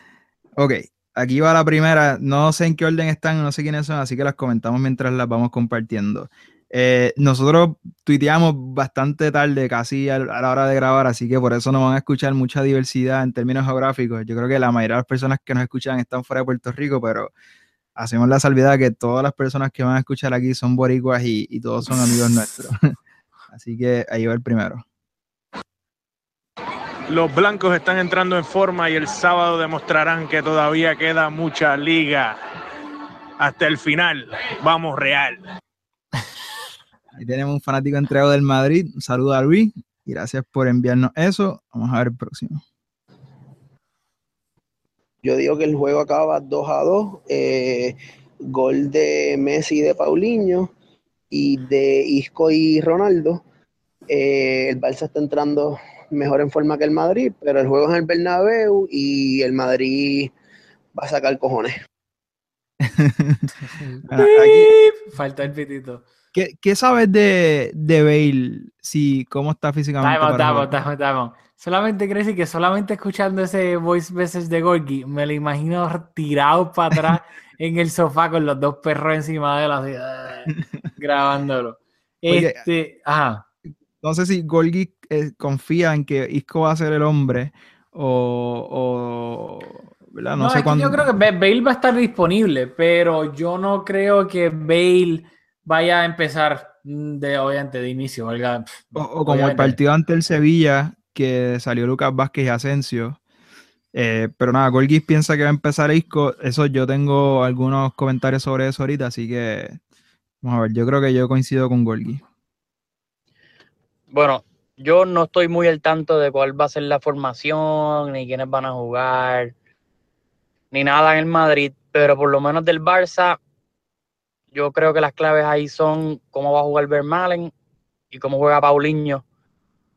ok, aquí va la primera. No sé en qué orden están, no sé quiénes son, así que las comentamos mientras las vamos compartiendo. Eh, nosotros tuiteamos bastante tarde, casi a, a la hora de grabar, así que por eso no van a escuchar mucha diversidad en términos geográficos. Yo creo que la mayoría de las personas que nos escuchan están fuera de Puerto Rico, pero hacemos la salvedad que todas las personas que van a escuchar aquí son boricuas y, y todos son amigos nuestros. así que ahí va el primero. Los blancos están entrando en forma y el sábado demostrarán que todavía queda mucha liga. Hasta el final. Vamos Real. Ahí tenemos un fanático entregado del Madrid. Un saludo a Luis y gracias por enviarnos eso. Vamos a ver el próximo. Yo digo que el juego acaba 2 a 2. eh, gol de Messi y de Paulinho y de Isco y Ronaldo. Eh, el Barça está entrando mejor en forma que el Madrid, pero el juego es en el Bernabéu y el Madrid va a sacar cojones. Ah, aquí, Falta el pitito. ¿Qué, qué sabes de, de Bale? Si, ¿Cómo está físicamente? Out, time out. Solamente quiero decir que solamente escuchando ese voice message de Gorky, me lo imagino tirado para atrás en el sofá con los dos perros encima de él, así, grabándolo. Oye, Este, ajá. No sé si Golgi eh, confía en que Isco va a ser el hombre o, o- ¿verdad? No, No, sé es que cuándo. yo creo que Ba- Bale va a estar disponible, pero yo no creo que Bale vaya a empezar de, obviamente, de inicio. valga, O, o como el partido ante el Sevilla, que salió Lucas Vázquez y Asensio. Eh, pero nada, Golgis piensa que va a empezar Isco. Eso yo tengo algunos comentarios sobre eso ahorita, así que vamos a ver. Yo creo que yo coincido con Golgis. Bueno, yo no estoy muy al tanto de cuál va a ser la formación, ni quiénes van a jugar, ni nada en el Madrid, pero por lo menos del Barça, yo creo que las claves ahí son cómo va a jugar Vermaelen y cómo juega Paulinho,